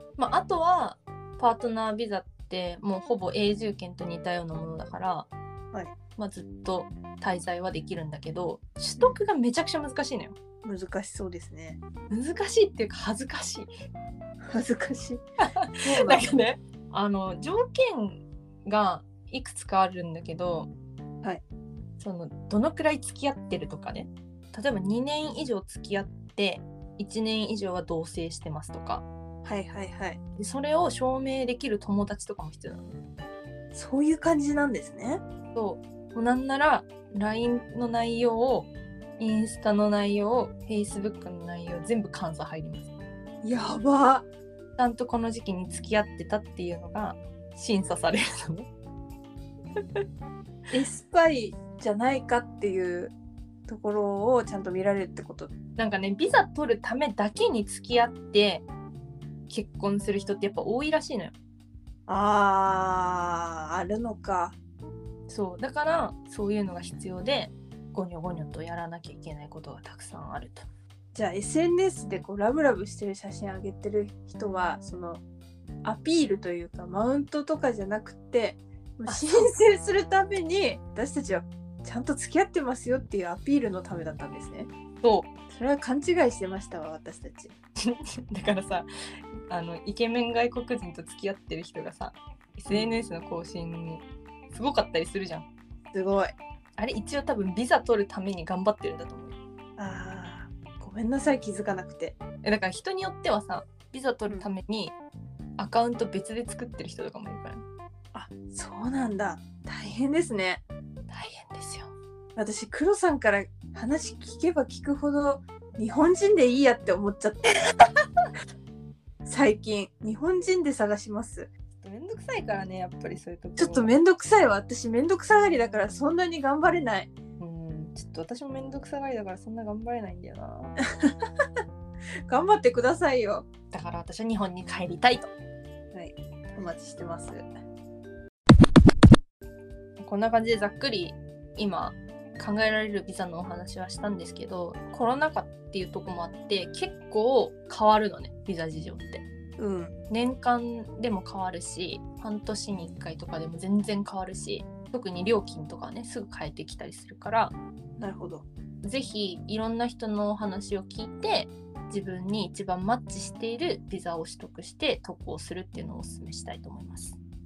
まあ、あとはパートナービザってもうほぼ永住権と似たようなものだから、はいまあ、ずっと滞在はできるんだけど取得がめちゃくちゃ難しいのよ。難しそうですね。難しいっていうか恥ずかしい。恥ずかしい。 そう なだん。かねあの条件がいくつかあるんだけど、はいそのどのくらい付き合ってるとかね例えば2年以上付き合って1年以上は同棲してますとかはいはいはい。でそれを証明できる友達とかも必要なの。そういう感じなんですね。そうもうなんなら LINE の内容をインスタの内容を Facebook の内容全部監査入りますやば。ちゃんとこの時期に付き合ってたっていうのが審査されるのねエスパイじゃないかっていうところをちゃんと見られるってこと。なんかねビザ取るためだけに付き合って結婚する人ってやっぱ多いらしいのよあーあるのか。そうだからそういうのが必要でゴニョゴニョとやらなきゃいけないことがたくさんあるとじゃあ SNS でこうラブラブしてる写真上げてる人はそのアピールというかマウントとかじゃなくてもうあ申請するために私たちはちゃんと付き合ってますよっていうアピールのためだったんですね。そうそれは勘違いしてましたわ私たち。 だからさあのイケメン外国人と付き合ってる人がさ SNS の更新にすごかったりするじゃんすごい。あれ一応多分ビザ取るために頑張ってるんだと思うあーごめんなさい気づかなくて。えだから人によってはさビザ取るためにアカウント別で作ってる人とかもいるからねあそうなんだ大変ですね。大変ですよ私黒さんから話聞けば聞くほど日本人でいいやって思っちゃった 最近日本人で探しますめんどくさいからねやっぱりそういうとこちょっとめんどくさいわ私めんどくさがりだからそんなに頑張れないうんちょっと私もめんどくさがりだからそんな頑張れないんだよな頑張ってくださいよだから私は日本に帰りたいとお待ちしてますこんな感じでざっくり今考えられるビザのお話はしたんですけどコロナ禍っていうとこもあって結構変わるのねビザ事情ってうん年間でも変わるし半年に1回とかでも全然変わるし特に料金とかはねすぐ変えてきたりするからなるほど是非いろんな人のお話を聞いて自分に一番マッチしているビザを取得して渡航するっていうのをお勧めしたいと思います。